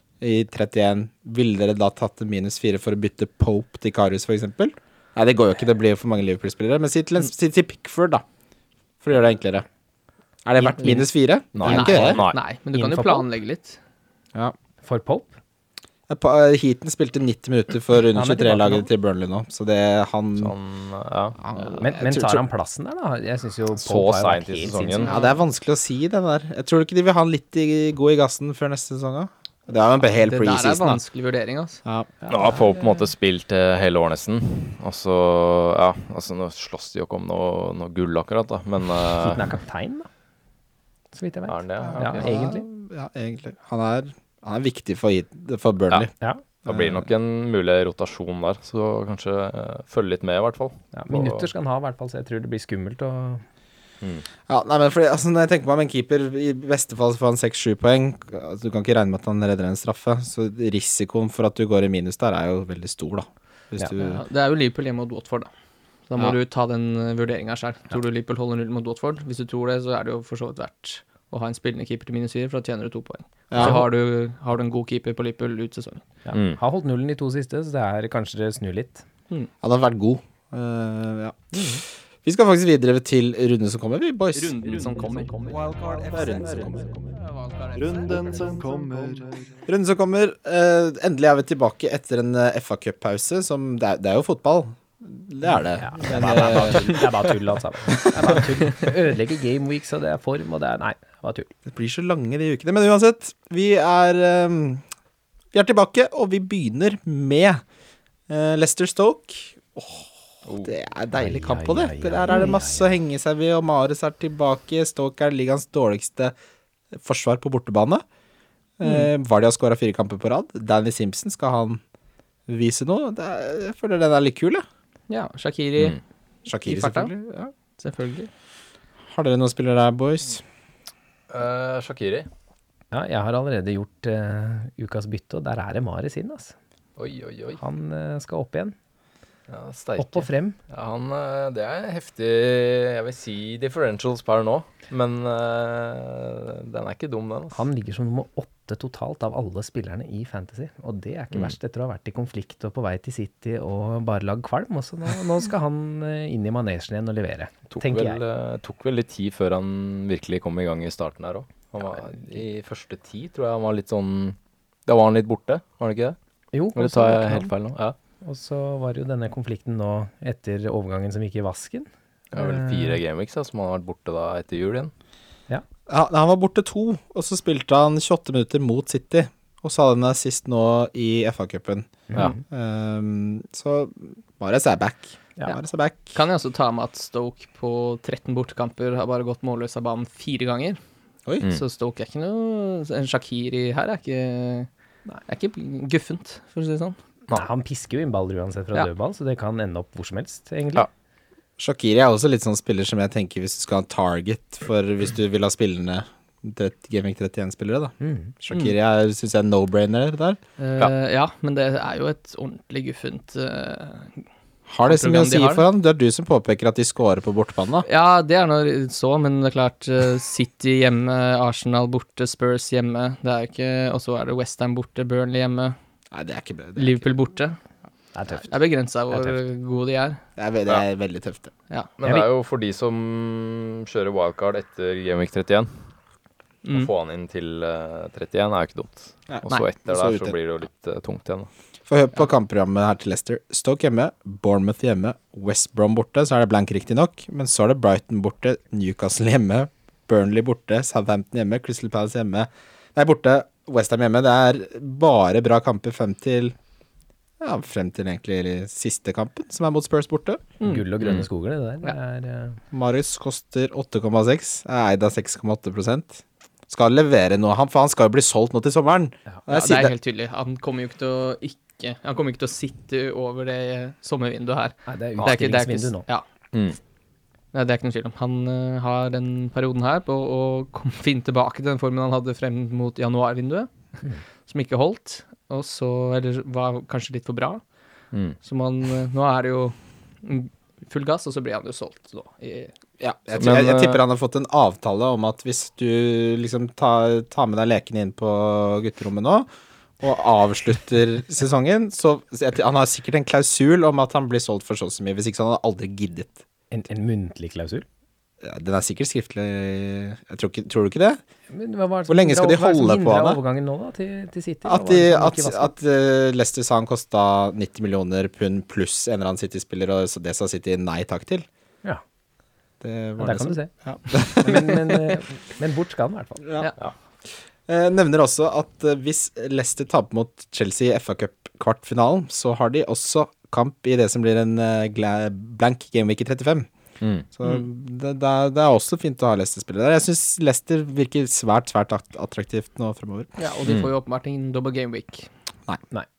i 31. Ville dere da tatt minus fire for å bytte Pope til Karius, eksempel? Nei, det går jo ikke, det blir jo for mange Liverpool-spillere. Men si til, en, si til Pickford, da. For å gjøre det enklere. Er det verdt minus fire? Nei. Nei. Nei, men du kan jo planlegge litt. Ja. For Pope? Eh, Heaton spilte 90 minutter for under Han er tilbake 23-laget til Burnley nå, så det han Sånn, ja. han- Men, men tar han plassen der, da? Jeg syns jo Så seint i sesongen. Ja, det er vanskelig å si, det der. Jeg tror ikke de vil ha han litt i, god i gassen før neste sesong òg. Det er en helt Det der er preseason, vanskelig vurdering, altså. Ja. Nå har Pope på en måte spilt eh, hele år nesten. Og så, ja, altså nå slåss de jo ikke om noe, noe gull akkurat, da, men eh, Heaton er kaptein, da. Så vidt jeg Er vet. han det? Ja, Ok. egentlig. Ja, egentlig. Han er, han er viktig for, for Burnley. Ja. Da blir det nok en mulig rotasjon der, så kanskje uh, følge litt med, i hvert fall. ja. Minutter skal han ha, i hvert fall, så jeg tror det blir skummelt å Ja, nei, men fordi, altså, når jeg tenker meg om en keeper, i beste fall så får han 6-7 poeng. Altså, du kan ikke regne med at han redder en straffe. Så risikoen for at du går i minus der, er jo veldig stor, da. Hvis Ja. du Ja, det er jo Liverpool hjemme mot Watford, da. Da må Ja. du ta den vurderinga sjøl. Tror du Liverpool holder null mot Watford? Hvis du tror det, så er det jo for så vidt verdt å ha en spillende keeper til minus fire, for da tjener du to poeng. Ja. Så har du, har du en god keeper på Liverpool ut sesongen. ja. Mm. Har holdt nullen de to siste, så det er kanskje det snur litt. Han har vært god. Uh, ja. Vi skal faktisk videre til runden som kommer, vi, boys. Runden som kommer. Det er runden som kommer. Runden som kommer. Runden som kommer. eh, endelig er vi tilbake etter en uh, FA Cup-pause. Som det er, det er jo fotball. Det er det. Ja, det, er bare, det, er tull. det er bare tull, altså. Det er bare tull. Ødelegger gameweeks, og det er form, og det er Nei, det er bare tull. Det blir så lange de ukene. Men uansett, vi er eh, Vi er tilbake, og vi begynner med Lester Leicester Stoke. Oh, det er deilig kamp på det. Der er det masse å henge seg ved, og Mares er tilbake. Stoke er ligaens dårligste forsvar på bortebane. Var Vardy har skåra fire kamper på rad. Danny Simpson, skal han vise noe? Det er, jeg føler den er litt kul, jeg. Ja, Shakiri, Mm. Shakiri, I farta. selvfølgelig. Ja. selvfølgelig. Har dere noen spillere der, boys? Uh, Shakiri. Ja, jeg har allerede gjort uh, ukas bytte, og der er det Mares inn, altså. Oi, oi, oi. Han uh, skal opp igjen. Ja, sterke. Opp og frem. Ja, han, det er heftig, jeg vil si differentials per nå. Men den er ikke dum, den. Altså. Han ligger som nummer åtte totalt av alle spillerne i Fantasy. Og det er ikke Mm. verst etter å ha vært i konflikt og på vei til City og bare lagd kvalm. Også nå, nå skal han eh, inn i manesjen igjen og levere, tok, tenker vel, jeg. eh, tok vel litt tid før han virkelig kom i gang i starten her òg. I første ti tror jeg han var litt sånn Da var han litt borte, var det ikke det? Jo, Eller tar jeg helt feil nå? Ja. Og så var det jo denne konflikten nå etter overgangen som gikk i vasken. Det var vel Eh. fire gameweeks da, som han har vært borte da etter jul igjen. Ja, han var borte to, og så spilte han 28 minutter mot City. Og så hadde han sist nå i FA-cupen. Ja. Um, så Mares er back. Ja. Mares er back. Kan jeg også ta med at Stoke på 13 bortekamper har bare gått målløs av banen fire ganger. Oi. Mm. Så Stoke er ikke noe En Shakiri her er ikke er ikke guffent, for å si det sånn. Nei, han pisker jo inn baller uansett fra Ja. dødball, så det kan ende opp hvor som helst, egentlig. Ja. Shakiri er også litt sånn spiller som jeg tenker hvis du skal ha target for hvis du vil ha spillende Gaming 31-spillere, da. Mm. Shakiri er, syns jeg, er no-brainer der. Uh, ja. men det er jo et ordentlig guffent uh, Har det så mye å si for han? Det er du som påpeker at de scorer på bortebane, da. Ja, det er nå så, men det er klart uh, City hjemme, Arsenal borte, Spurs hjemme. Det er ikke Og så er det Westham borte, Burnley hjemme, Nei, det er ikke bra. Det er, Liverpool borte. Det er tøft. Det er begrensa hvor gode de er. det er, ve- det er veldig tøft, det. Ja. Men det er jo for de som kjører wildcard etter Gameweek 31. Å Mm. få han inn til eh, 31 er jo ikke dumt. Ja. Og så etter der så blir det jo litt uh, tungt igjen. da. Få høre på kampprogrammet her til Leicester. Stoke hjemme, Bournemouth hjemme, West Brom borte, så er det blank riktignok, men så er det Brighton borte, Newcastle hjemme, Burnley borte, Southampton hjemme, Crystal Palace hjemme. Nei, borte, Westham hjemme. Det er bare bra kamper fem til ja, frem til egentlig siste kampen, som er mot Spurs borte. Mm. Gull og grønne Mm. skoger, det der. Det er, uh... Marius koster 8,6, er eid av 6,8% Skal levere noe, han, for han skal jo bli solgt nå til sommeren. Ja. Ja, det er helt tydelig. Han kommer jo ikke til å ikke Han kommer ikke til å sitte over det sommervinduet her. nei, det er utstillingsvindu nå. ja. Mm. Nei, det er ikke noe tvil om. Han uh, har den perioden her på å komme fint tilbake til den formen han hadde frem mot januarvinduet, som ikke holdt. Og så Eller var kanskje litt for bra. Mm. Så man eh, Nå er det jo full gass, og så blir han jo solgt nå. I, Ja, jeg, Men, jeg, jeg eh, tipper han har fått en avtale om at hvis du liksom tar, tar med deg lekene inn på gutterommet nå, og avslutter sesongen, så Han har sikkert en klausul om at han blir solgt for så og så mye, hvis ikke så hadde aldri giddet. En, en muntlig klausul? Ja, den er sikkert skriftlig jeg tror, ikke, tror du ikke det? Men hva var det Hvor lenge skal de holde på med overgangen nå, da, til, til City? At, de, at, at uh, Leicester sa han kosta 90 millioner pund pluss en eller annen City-spiller, og det sa City nei takk til. Ja, Det ja, der det kan som- du se. Ja. men, men, eh, men bort skal den i hvert fall. Ja. Ja. Eh, nevner også at hvis Leicester taper mot Chelsea i FA Cup-kvartfinalen, så har de også kamp i det som blir en blank gameweek i 35. Mm. Så det, det, er, det er også fint å ha Leicester-spillere der. Jeg syns Leicester virker svært, svært attraktivt nå fremover. ja, og de Mm. får jo åpenbart ingen double game week. Nei. Nei.